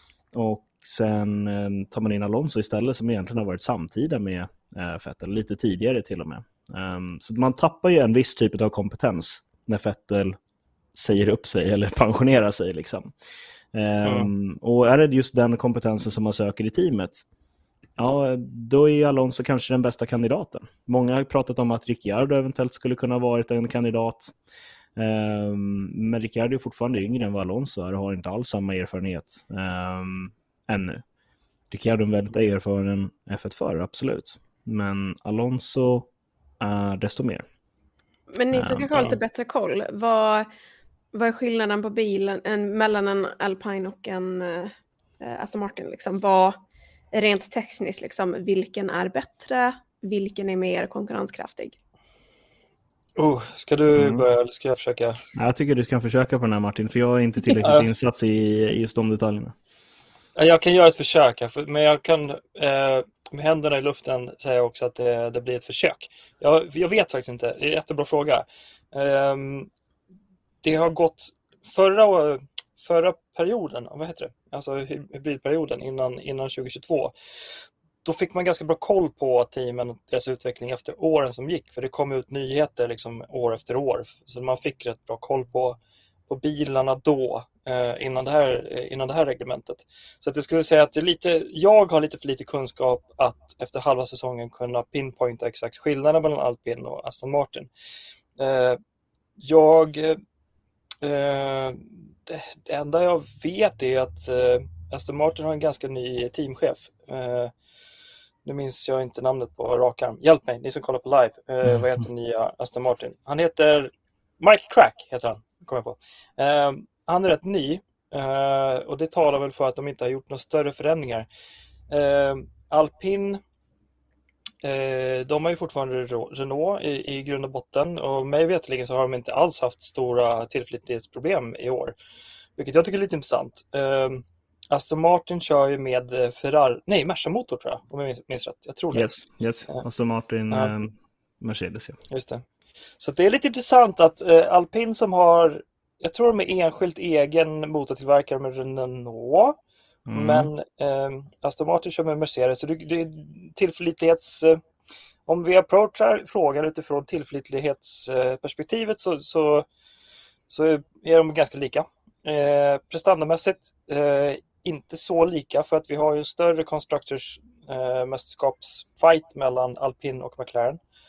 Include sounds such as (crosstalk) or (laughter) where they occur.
Och sen um, tar man in Alonso istället som egentligen har varit samtida med uh, Vettel, lite tidigare till och med. Um, så man tappar ju en viss typ av kompetens när Vettel säger upp sig eller (laughs) pensionerar sig. Liksom. Mm. Och är det just den kompetensen som man söker i teamet, Ja, då är Alonso kanske den bästa kandidaten. Många har pratat om att Ricciardo eventuellt skulle kunna varit en kandidat. Um, men Ricciardo är fortfarande yngre än vad Alonso är och har inte alls samma erfarenhet um, ännu. Ricciardo är en väldigt erfaren F1-förare, absolut. Men Alonso är desto mer. Men ni som um, kanske har lite bättre koll, vad, vad är skillnaden på bilen en, mellan en Alpine och en uh, Aston Martin? Liksom? Vad, rent tekniskt, liksom, vilken är bättre? Vilken är mer konkurrenskraftig? Oh, ska du mm. börja eller ska jag försöka? Jag tycker du kan försöka på den här Martin, för jag är inte tillräckligt insatt i just de detaljerna. Jag kan göra ett försök, men jag kan eh, med händerna i luften säga också att det, det blir ett försök. Jag, jag, vet faktiskt inte, det är en jättebra fråga. Eh, det har gått, förra, förra perioden, vad heter det, alltså hybridperioden innan, innan 2022, då fick man ganska bra koll på teamen och deras utveckling efter åren som gick, för det kom ut nyheter liksom år efter år. Så man fick rätt bra koll på, på bilarna då, eh, innan, det här, eh, innan det här reglementet. Så att jag skulle säga att det lite, jag har lite för lite kunskap att efter halva säsongen kunna pinpointa exakt skillnaden mellan Alpin och Aston Martin. Eh, jag eh, det, enda jag vet är att eh, Aston Martin har en ganska ny teamchef. Eh, nu minns jag inte namnet på rak arm. Hjälp mig, ni som kollar på live. Eh, vad heter (laughs) nya Aston Martin? Han heter Mike Crack, heter han. Kommer jag på. Han är rätt ny och det talar väl för att de inte har gjort några större förändringar. Alpin Eh, de har ju fortfarande Renault i, i grund och botten och mig veterligen så har de inte alls haft stora tillförlitlighetsproblem i år. Vilket jag tycker är lite intressant. Eh, Aston Martin kör ju med Ferrari, nej Merca-motor tror jag, om jag minns rätt. Jag tror det. Yes, yes. Aston Martin, ja. eh, Mercedes. Ja. Just det. Så det är lite intressant att eh, Alpin som har, jag tror de är enskilt egen motortillverkare med Renault, Mm. Men eh, Aston Martin kör med Mercedes, så det, det tillförlitlighets... Eh, om vi approachar frågan utifrån tillförlitlighetsperspektivet så, så, så är de ganska lika. Eh, prestandamässigt eh, inte så lika för att vi har ju större Constructors eh, mästerskapsfight mellan Alpin och McLaren.